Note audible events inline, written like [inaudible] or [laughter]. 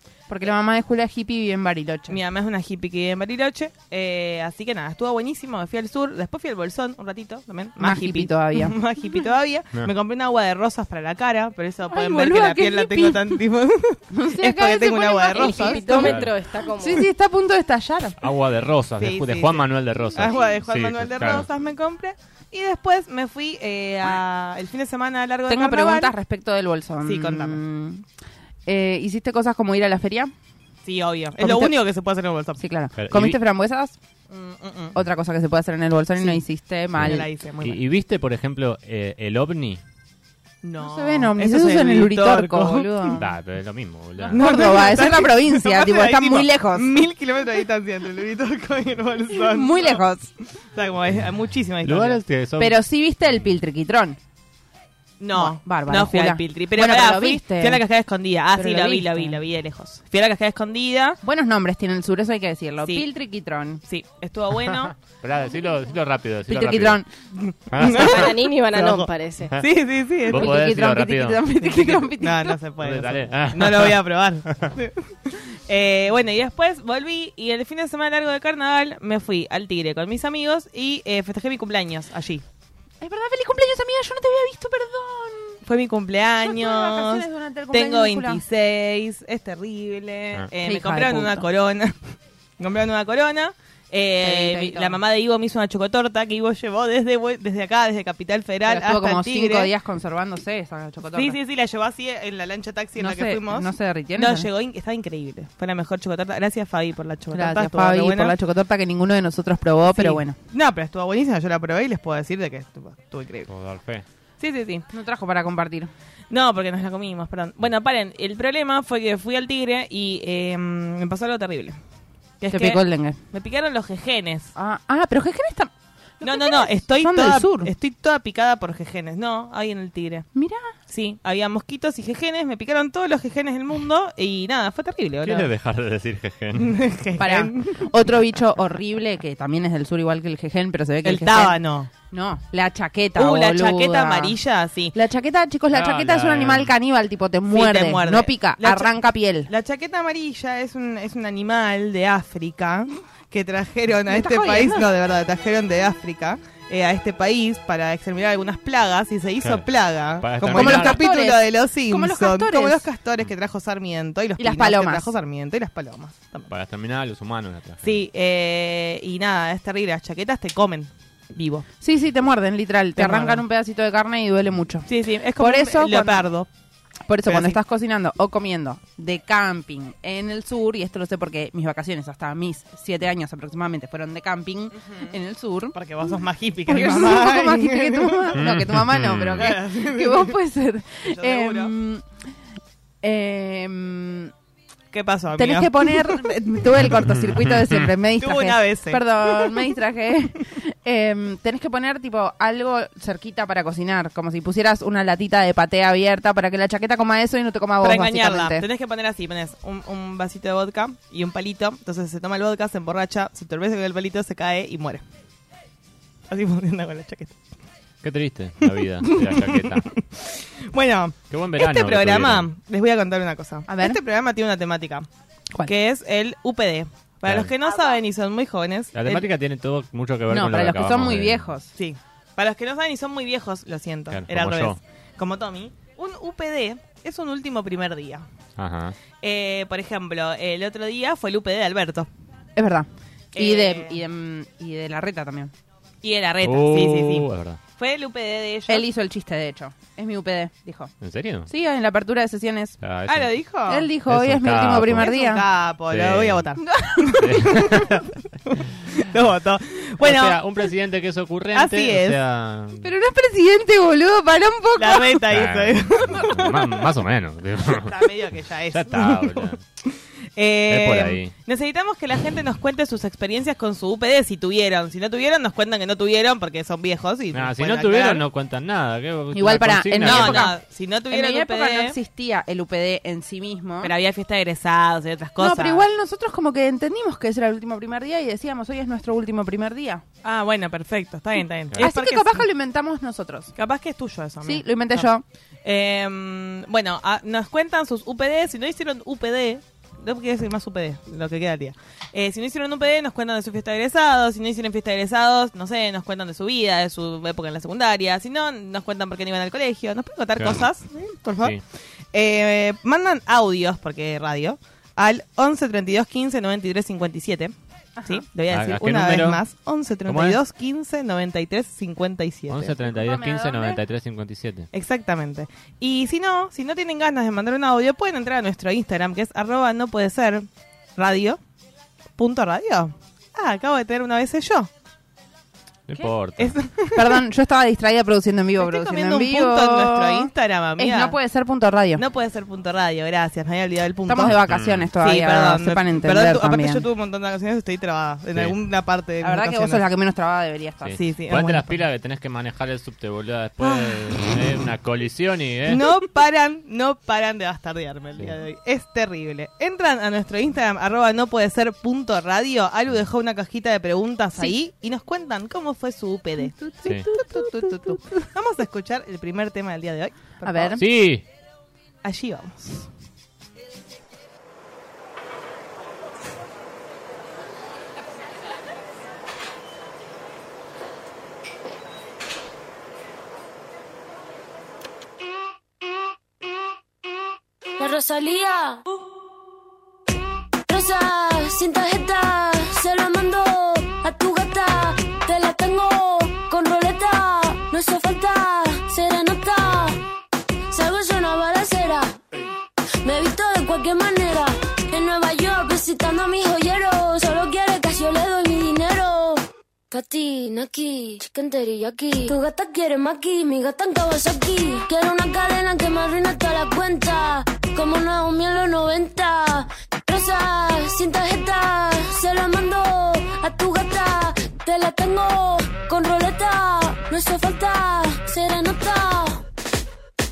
Porque la mamá de Julia es hippie vive en Bariloche. Mi mamá es una hippie que vive en Bariloche. eh, así que nada, estuvo buenísimo. Me fui al sur. Después fui al Bolsón un ratito también. Más hippie todavía. [laughs] Más hippie todavía. Ah. Me compré un agua de rosas para la cara. Por eso pueden ver que boluda, la qué piel la hippie. tengo [laughs] tan tipo. [laughs] O sea, es cada porque vez se tengo un pone agua de más hippie. rosas. El pitómetro está como. Sí, sí, está a punto de estallar. Agua de rosas, de, Sí, Ju- de sí, Juan sí. Manuel de Rosas. Agua de Juan Sí, Manuel de claro. Rosas me compré. Y después me fui eh, a- el fin de semana largo de Tengo carnaval. preguntas respecto del bolsón. Sí, contame. Mm, eh, ¿Hiciste cosas como ir a la feria? Sí, obvio. Es Comiste- lo único que se puede hacer en el Bolsón. Sí, claro. Pero, ¿y ¿Comiste vi- frambuesas? Mm, mm, mm. Otra cosa que se puede hacer en el bolsón y Sí. no hiciste No mal. la hice, muy ¿Y, mal. y viste, por ejemplo, eh, el ovni? No, No se ven ovnis, eso es en el Uritorco, boludo. [laughs] Da, pero es lo mismo, boludo. No, Córdoba, es está- [laughs] otra provincia, capaz tipo, era ahí, está muy lejos. Mil kilómetros de distancia entre el Uritorco y el Bolsón. [laughs] Muy lejos. O sea, como es, hay muchísima distancia. Lugares que son... Pero sí viste el piltriquitrón. No, Bueno, bárbaro, no fui Julia. al Piltri. Pero, Bueno, pará, pero lo fui, viste. fui a la cascada escondida. Ah, Pero sí, lo la vi, la viste. vi, la vi de lejos. Fui a la cascada escondida. Buenos nombres tiene el sur, eso hay que decirlo. Sí. Piltriquitrón. Sí, [laughs] estuvo [laughs] bueno. Esperá, decilo, decilo rápido, decilo rápido. Piltriquitrón. Ah, Bananini y Bananón, parece. sí, sí, sí. Vos estuvo- podés decirlo rápido. Piltriquitrón, [laughs] Piltriquitrón, No, Piltriquitrón. no se puede. Dale, no se puede. dale. [laughs] Ah. No lo voy a probar. [laughs] Eh, bueno, y después volví y el fin de semana largo de carnaval me fui al Tigre con mis amigos y eh, festejé mi cumpleaños allí. Es verdad, feliz cumpleaños, amiga. Yo no te había visto, perdón. Fue mi Yo estuve de vacaciones cumpleaños. durante el cumpleaños Tengo de Jula. 26, es terrible. Ah. Eh, Qué me hija compraron de una puta. corona. [laughs] me compraron una corona. Eh, Te vi, te vi la todo. mamá de Ivo me hizo una chocotorta que Ivo llevó desde, Bue- desde acá, desde Capital Federal Pero estuvo hasta como el Tigre. cinco días conservándose esa chocotorta. Sí, sí, sí, la llevó así en la lancha taxi en No la se- que fuimos. no se derritieron, No, ¿no? llegó, in- estaba increíble. Fue la mejor chocotorta. Gracias, Fabi, por la chocotorta. Gracias, estuvo re Fabi, por buena. la chocotorta que ninguno de nosotros probó, Sí. pero bueno. No, pero estuvo buenísima. Yo la probé y les puedo decir de que estuvo, estuvo increíble. Puedo dar fe. Sí, sí, sí. No trajo para compartir. No, porque nos la comimos, perdón. Bueno, paren. El problema fue que fui al tigre y eh, me pasó algo terrible. Que es Te que picó el dengue. Me picaron los jejenes. Ah, ah, pero Jejen está. No, no, no. Estoy son toda, del sur. estoy toda picada por jejenes. No, ahí en el tigre. Mirá. Sí, había mosquitos y jejenes. Me picaron todos los jejenes del mundo y nada, fue terrible. boludo. ¿Quieres dejar de decir [laughs] jejen? Jejen. Para. Otro bicho horrible que también es del sur, igual que el Jejen, pero se ve que el, El Jejen- tábano. No, la chaqueta. Uh, la boluda. chaqueta amarilla, sí. La chaqueta, chicos, la No, chaqueta es un la- animal caníbal, tipo, te te muerde, muerde. no pica, La cha- arranca piel. La chaqueta amarilla es un, es un animal de África que trajeron a Me estás este país, jodiendo. no, de verdad, trajeron de África eh, a este país para exterminar algunas plagas y se hizo Claro. plaga. Para Como, exterminar- los capítulos de los Simpsons. Como los castores. Como los castores que trajo Sarmiento y los Y las pinos palomas. que trajo Sarmiento y las palomas. también. Para terminar, los humanos la trajeron. Sí, eh, y nada, es terrible. Las chaquetas te comen vivo. Sí, sí, te muerden, literal. Te Te arrancan muerden. un pedacito de carne y duele mucho. Sí, sí, es como Por eso un leopardo. Por eso, Pero cuando sí. estás cocinando o comiendo de camping en el sur, y esto lo sé porque mis vacaciones hasta mis siete años aproximadamente fueron de camping en el sur. Porque vos sos más hippie que Porque mi sos un mamá. poco más [laughs] hippie que tu mamá. No, que tu mamá no, pero que, que vos puedes ser. Yo seguro. Em, em, ¿Qué pasó, amiga? tenés que poner. Tuve el cortocircuito de siempre, me distraje. Tuve una vez, eh. Perdón, me distraje. [laughs] Em, tenés que poner, tipo, algo cerquita para cocinar. Como si pusieras una latita de paté abierta para que la chaqueta coma eso y no te coma vos. Para engañarla, básicamente. tenés que poner así, pones un, un vasito de vodka y un palito, entonces se toma el vodka, se emborracha, se entorbece con el palito, se cae y muere. Así [laughs] funciona con la chaqueta. Qué triste la vida de la chaqueta. Bueno, Qué buen verano. este que programa, tuvieron. les voy a contar una cosa. A ver. Este programa tiene una temática, ¿Cuál? que es el UPD. Para Claro. los que no saben y son muy jóvenes. La el- temática tiene todo mucho que ver No, con lo para que los que son acabamos muy de- viejos. Sí. Para los que no saben y son muy viejos, lo siento, Claro, era al como revés. yo. Como Tommy, un UPD es un último primer día. Ajá. Eh, por ejemplo, el otro día fue el UPD de Alberto. Es verdad. Y, Eh, de, y, de, y de la reta también. Y era reta, Uh, sí, sí, sí. Es verdad. Fue el UPD de ellos. Él hizo el chiste, de hecho. Es mi UPD, dijo. ¿En serio? Sí, en la apertura de sesiones. Ah, es ah, un- ¿lo [laughs] dijo? Él dijo, Es hoy un es mi último capo. primer Es un día. capo, Sí. lo voy a [laughs] votar. lo voto. [laughs] Bueno, O sea, un presidente que es ocurrente. Así es. O sea, Pero no es presidente, boludo, para un poco. la reta hizo. Ah, [laughs] más, más o menos. [laughs] Está medio que ya es. ya está. [laughs] boludo. Eh, Es por ahí. Necesitamos que la gente nos cuente sus experiencias con su UPD si tuvieron. Si no tuvieron, nos cuentan que no tuvieron porque son viejos. Y Nah, nos si pueden no tuvieron, aclarar. no cuentan nada. ¿Qué- Igual la para- consigna en mi que- No, época- no, si no En tuvieron mi UPD, época no existía el UPD en sí mismo. pero había fiesta de egresados y otras cosas. No, pero igual nosotros como que entendimos que ese era el último primer día y decíamos, hoy es nuestro último primer día. Ah, bueno, perfecto. Está bien, está bien. Es Así porque que capaz sí. que lo inventamos nosotros. Capaz que es tuyo eso. Sí, amigo. lo inventé No. yo. Em, bueno, a- nos cuentan sus UPD. Si no hicieron UPD, no quiero decir más UPD, lo que quedaría. Eh, si no hicieron UPD, nos cuentan de su fiesta de egresados. Si no hicieron fiesta de egresados, no sé, nos cuentan de su vida, de su época en la secundaria. Si no, nos cuentan por qué no iban al colegio. Nos pueden contar Claro. cosas, ¿eh? por favor. Sí. Eh, mandan audios, porque radio, al 11 32 15 93 57. Sí, lo voy a ¿A- decir Ah, a qué una número? vez más. 11 32 15 93 57. 11 32 Disculpame, ¿a 15 dónde? 93 57. Exactamente. Y si no, si no tienen ganas de mandar un audio, pueden entrar a nuestro Instagram, que es arroba no puede ser radio. Punto radio. Ah, acabo de tener una vez yo. No importa. Es, Perdón, yo estaba distraída produciendo en vivo, estoy comiendo produciendo en un vivo. punto en nuestro Instagram, Es amiga. no puede ser punto radio. No puede ser punto radio, gracias. Me había olvidado el punto. Estamos de vacaciones todavía, sepan me- entender perdón, tu- aparte también. yo tuve un montón de vacaciones, estoy trabada en Sí. alguna parte de La mis verdad que vos sos vacaciones. la que menos trabada debería estar. Sí. sí, sí, Ponte bueno. Ah. las pilas que tenés que manejar el subte, boludo. Después eh, una colisión y. Eh. No paran, no paran de bastardearme el día de hoy. Es terrible. Entran a nuestro Instagram, arroba no puede ser punto radio. Alu dejó una cajita de preguntas ahí y nos cuentan cómo fue su UPD. Sí. Tu, tu, tu, tu, tu. Vamos a escuchar el primer tema del día de hoy. por A ver. favor. Sí. Allí vamos. La Rosalía. Rosa, sin tarjeta, se la mando a tu gata. Te la tengo con roleta, no hizo falta serenata. Salgo yo una balacera, me visto de cualquier manera. En Nueva York visitando a mis joyeros, solo quiere que yo le doy mi dinero. Katy, Naki, chicken teriyaki. Tu gata quiere maki, mi gata en Kawasaki. Quiero una cadena que me arruina toda la cuenta. Como Naomi en los 90. Rosa, sin tarjeta. Se la mando a tu gata. Te la tengo con roleta. No hace falta serenata.